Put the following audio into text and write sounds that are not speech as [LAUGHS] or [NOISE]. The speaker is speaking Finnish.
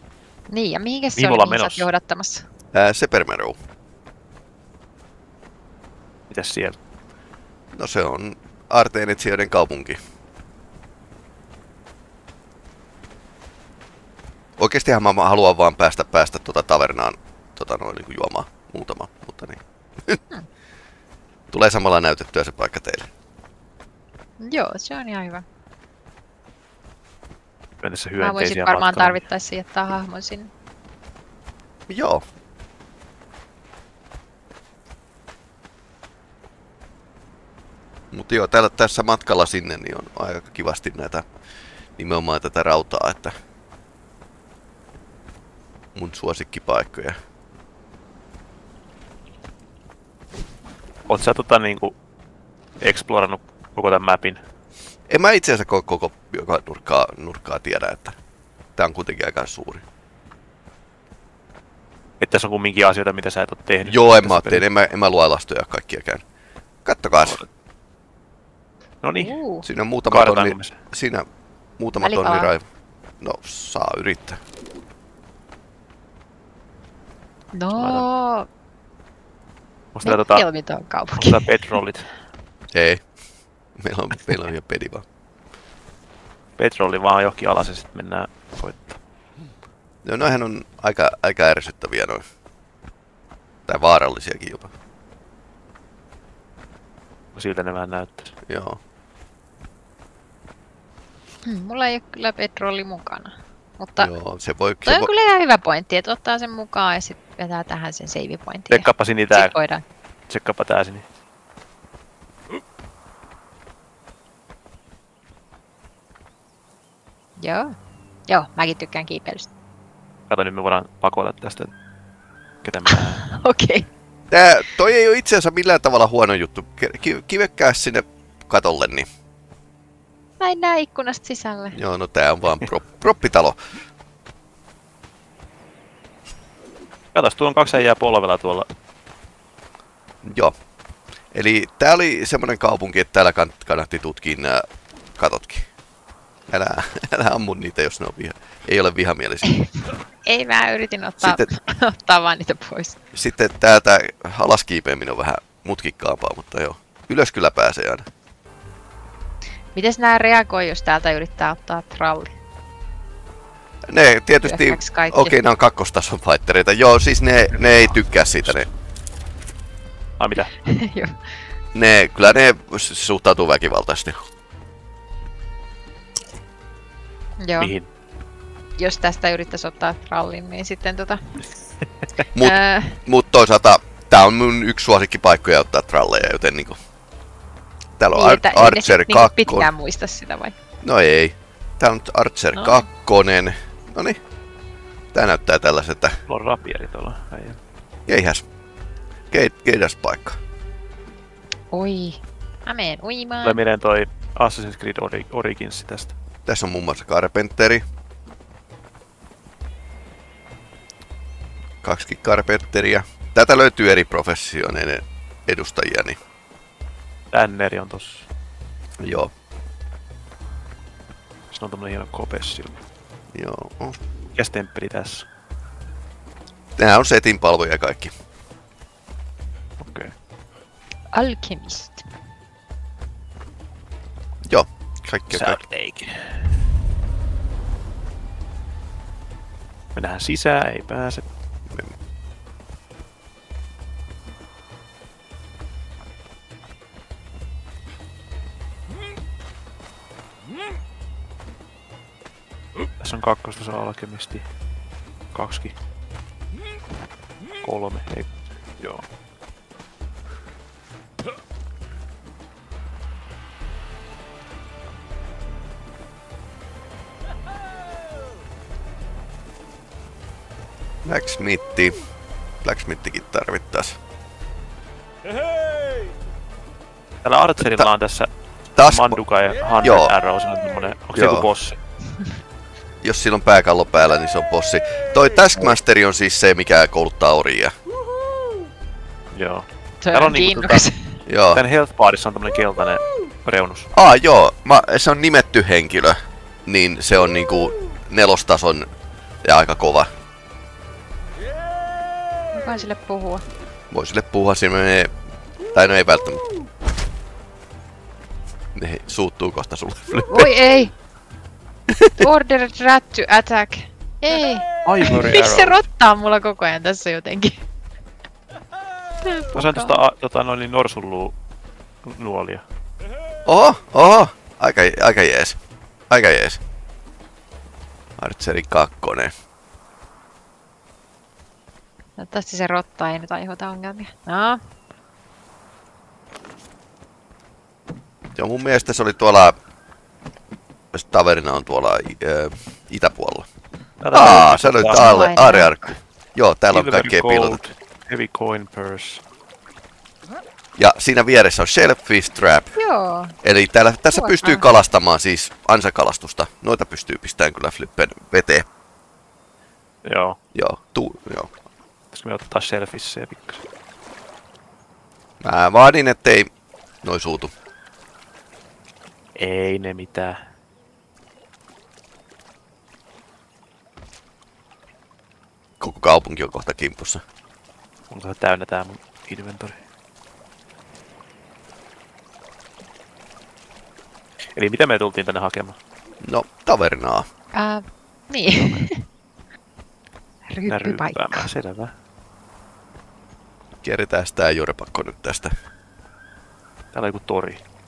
Niin, ja mihinkä se Mihin mihin menossa? johdattamassa? Ää, Sepermeru. Mitäs siellä? No se on Arteenitsijoiden kaupunki. Oikeestihan mä haluan vaan päästä päästä tuota tavernaan tota, noin niin juomaa. Muutama, mutta niin. [LAUGHS] Tulee samalla näytettyä se paikka teille. Joo, se on ihan hyvä. Mennessä Mä voisin hyönteisiä varmaan matkalla. tarvittaessa jättää hahmon sinne. Joo. Mutta joo, täällä, tässä matkalla sinne niin on aika kivasti näitä nimenomaan tätä rautaa, että mun suosikkipaikkoja. Oot sä tota niinku explorannut koko tämän mapin? En mä itse asiassa koko, koko joka nurkkaa, nurkkaa tiedä, että tää on kuitenkin aika suuri. Että tässä on kumminkin asioita, mitä sä et oo tehnyt. Joo, en mä teen, en mä, en mä luolastoja kaikkia käyn. Kattokaa, No niin, Uu, siinä on muutama kaadetaanko tonni, siinä muutama Välikalaa. tonni raivo. No, saa yrittää. no, Onko tää tota, Helmiton onko kaupunki. tää petrollit? Ei. Meillä on, meillä on ihan pedi vaan. Petrolli vaan johonkin alas ja sitten mennään koittaa. No, noihän on aika, aika ärsyttäviä noin. Tai vaarallisiakin jopa. Siltä ne vähän näyttäisi. Joo. Hmm, Mulla ei ole kyllä petrolli mukana. Mutta Joo, se voi... toi Se on voi kyllä ihan hyvä pointti, että ottaa sen mukaan ja sitten vetää tähän sen save pointin. ja Tsekkaappa Sini tää, sit voidaan. tsekkaappa tää Sini. Joo. Joo, mäkin tykkään kiipeilystä. Kato, nyt me voidaan pakoilla tästä, ketä me nähdään. [LAUGHS] Okei. Okay. Tää, toi ei ole itse asiassa millään tavalla huono juttu. Ki- ki- kivekkää sinne katolle, niin Mä en näe ikkunasta sisälle. joo, no tää on vaan pro, [LAUGHS] proppitalo. Katos, tuolla on kaksi äijää polvella tuolla. Joo. Eli tää oli semmonen kaupunki, että täällä kann- kannatti tutkia nämä katotkin. Älä, älä ammu niitä, jos ne on viha. Ei ole vihamielisiä. Ei, mä yritin ottaa, Sitten- ottaa vaan niitä pois. Sitten täältä alaskiipeäminen on vähän mutkikkaampaa, mutta joo. Ylös kyllä pääsee aina. Mites nää reagoi, jos täältä yrittää ottaa tralli? Ne tietysti, okei, nämä on kakkostason fightereita. Joo, siis ne, ne ei tykkää siitä. Ne, Ai mitä? [LAUGHS] Joo. ne, kyllä ne suhtautuu väkivaltaisesti. Joo. Mihin? Jos tästä yrittäisi ottaa trallin, niin sitten tota... [LAUGHS] Mut, Öö, mut toisaalta tää on mun yksi suosikkipaikkoja ottaa tralleja, joten niinku... Täällä on niin, Ar- Archer sit niinku 2. pitkään muista sitä vai? No ei. Tää on Archer No. 2. Noniin. Tää näyttää tällaiselta. Tuolla on rapieri tuolla. Keihäs. Ke- keihäs paikka. Oi. Mä meen uimaan. Tulee mieleen toi Assassin's Creed Ori- Origins tästä. Tässä on muun muassa Carpenteri. Kaksi Carpenteria. Tätä löytyy eri professioneiden edustajia, niin Tanneri on tossa. joo. Se on tommonen hieno kopessilla. joo. Mikäs temppeli tässä? Nämä on setin palvoja kaikki. Okei. Okay. Alchemist. Joo, kaikki, kaikki. Take. Mennään sisään, ei pääse. Tässä on kakkostaso alkemisti. Kaksi. Kolme, ei. Joo. Blacksmithi. Blacksmithikin tarvittais. Täällä Archerilla on tässä Taas, Manduka ja Hundred Joo. Arrows on tommonen, onko se Joo. joku bossi? [LAUGHS] jos sillä on pääkallo päällä, niin se on bossi. Toi Taskmasteri on siis se, mikä kouluttaa orjia. Joo. Se Täällä on niinku kiinnokas. Joo. Tän Health Barissa on tommonen keltainen reunus. Ah, joo. Mä, se on nimetty henkilö. Niin se on niinku nelostason ja aika kova. Voin sille puhua. Voi sille puhua, siinä menee... Tai no ei välttämättä. Ne suuttuu kohta sulle. Voi [LAUGHS] ei! Order rat to attack. Ei. Ivory Miksi se rottaa mulla koko ajan tässä jotenkin? Mä sain tosta tota, noin niin norsunluu nuolia. Oho, oho. Aika, aika jees. Aika jees. Archeri 2. Toivottavasti se rotta ei nyt aiheuta ongelmia. No, Joo, mun mielestä se oli tuolla... Se taverina on tuolla ä, itäpuolella. Täältä Aa, sä löyt tota alle aarearkku. Joo, täällä on kaikkea piilotettu. Heavy coin purse. Ja siinä vieressä on shellfish trap. joo. Eli täällä, tässä Tuo- pystyy kalastamaan siis ansakalastusta. Noita pystyy pistämään kyllä flippen veteen. Joo. Joo, tuu, joo. Pitäisikö me ottaa selfissejä pikkasen? Mä vaadin, ettei noi suutu. Ei ne mitään. Koko kaupunki on kohta kimpussa. Onko se täynnä tää mun inventori? Eli mitä me tultiin tänne hakemaan? No, tavernaa. Ää, niin. [LAUGHS] Ryppypaikka. ryyppäämään, selvä. Kierretään tää jorepakko nyt tästä. Täällä on joku tori.